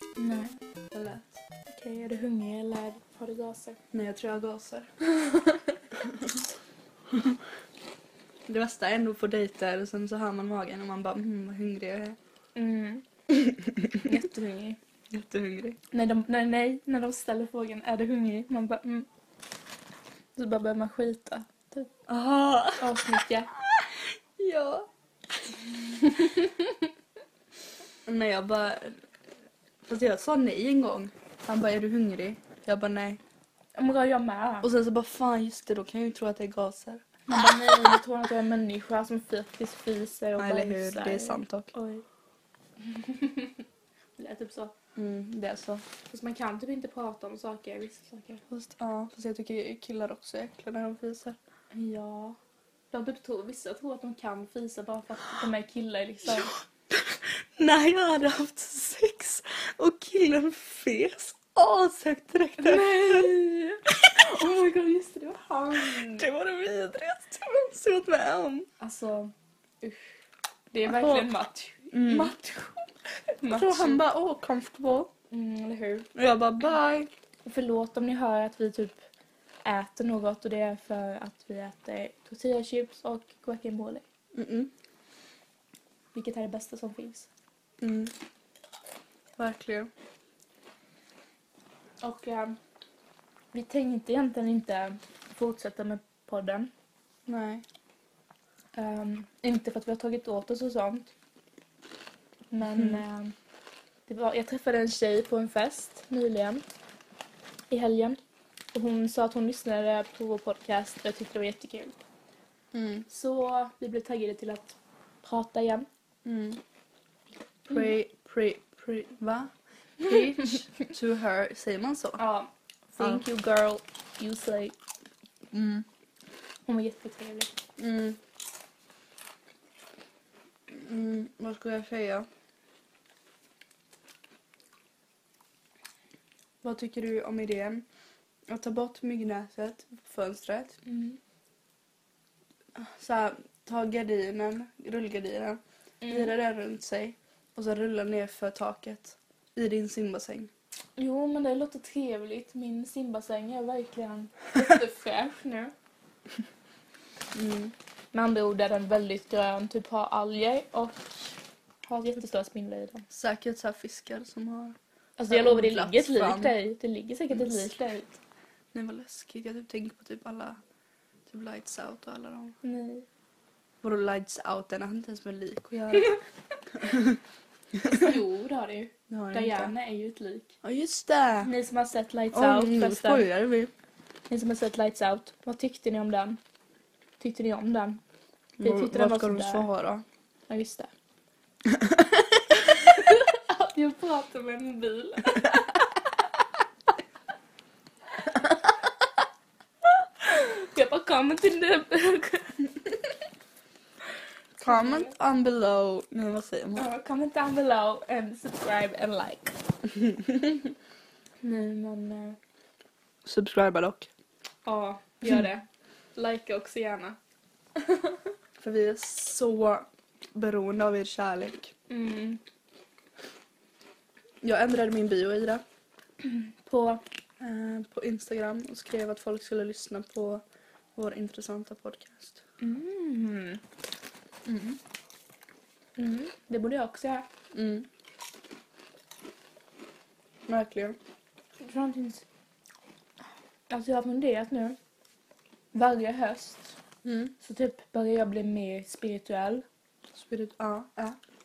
Nej. Jag lät. Okej, är du hungrig eller har du gaser? Nej, jag tror jag gasar. det värsta är ändå på dejter och sen så hör man magen och man bara mm, vad hungrig jag är. Mm. Jättehungrig. Jättehungrig. När de, nej, nej, när de ställer frågan är du hungrig? Man bara mm. Så bara börjar man skita. Aha! Asmycket. Ja. nej, jag bara... Fast jag sa nej en gång. Han bara, är du hungrig? Jag bara, nej. Ja, Men då är jag med. Och sen så bara, fan just det, då kan jag ju tro att det är gaser. Man bara nej, jag tror att jag är en människa som faktiskt fiser och Nej, eller hur, bajsar. det är sant dock. Oj. det är typ så. Mm, det är så. Fast man kan typ inte prata om saker, vissa saker. Fast, ja, fast jag tycker killar också är äckliga när de fiser. Ja. De typ tror, vissa tror att de kan fisa bara för att de är killar liksom. När jag hade haft sex och killen fes ashögt direkt Nej! Oh my god, just det, det var han. Det var det vidrigaste jag någonsin varit med om. Alltså, usch. Alltså, Det är verkligen match. Mm. Match. match. Så han bara, åh, comfortable. Mm, eller hur? Och jag bara, bye. Förlåt om ni hör att vi typ äter något och det är för att vi äter tortillachips och guacamole. Mm-mm. Vilket är det bästa som finns. Mm. Verkligen. Och eh, vi tänkte egentligen inte fortsätta med podden. Nej. Ehm, inte för att vi har tagit åt oss och sånt. Men Mm. ehm, det var, jag träffade en tjej på en fest nyligen. I helgen. Och hon sa att hon lyssnade på vår podcast och jag tyckte det var jättekul. Mm. Så vi blev taggade till att prata igen. Mm. Pray, pray, pray. Va? Preach to her. Säger man så? Ja. Thank you girl. You say. Mm. Hon var jättetrevlig. Mm. Mm, vad ska jag säga? Vad tycker du om idén? Att ta bort myggnätet på fönstret. Mm. Så här, ta gardinen, rullgardinen, Mm. vira den runt sig och så rulla ner för taket i din simbassäng. Jo men det låter trevligt. Min simbassäng är verkligen jättefräsch nu. Mm. Med andra ord är den väldigt grön, typ har alger och har jättestora spindlar i den. Säkert så här fiskar som har... Alltså jag lovar, det ligger Odlats ett lik fram. där i. Det ligger säkert ett Mm. lik där i. Nej vad läskigt, jag typ tänker på typ alla typ lights out och alla de. Nej. Vadå lights out? Den har inte ens med lik att göra. Jo, det har det ju. Det har den inte. Diana är ju ett lik. Ja just det! Ni som har sett Lights Åh, Out nu förresten. spojade vi. Ni som har sett Lights Out, vad tyckte ni om den? Tyckte ni om den? Vi Vad- tyckte den var Vad ska de sådär. svara? Ja, just det. jag pratar med en bil. jag bara kommer till den. Comment on below. Nej vad säger man? Uh, comment down below and subscribe and like. Nej men eh, Subscriba dock. ja, gör det. Like också gärna. För vi är så beroende av er kärlek. Mm. Jag ändrade min bio i det. På eh, På Instagram och skrev att folk skulle lyssna på vår intressanta podcast. mm. Mm. Mm. Det borde jag också göra. Mm. Verkligen. För någonting... Alltså jag har funderat nu. Varje höst Mm. så typ börjar jag bli mer spirituell. Spirit, ja. ja.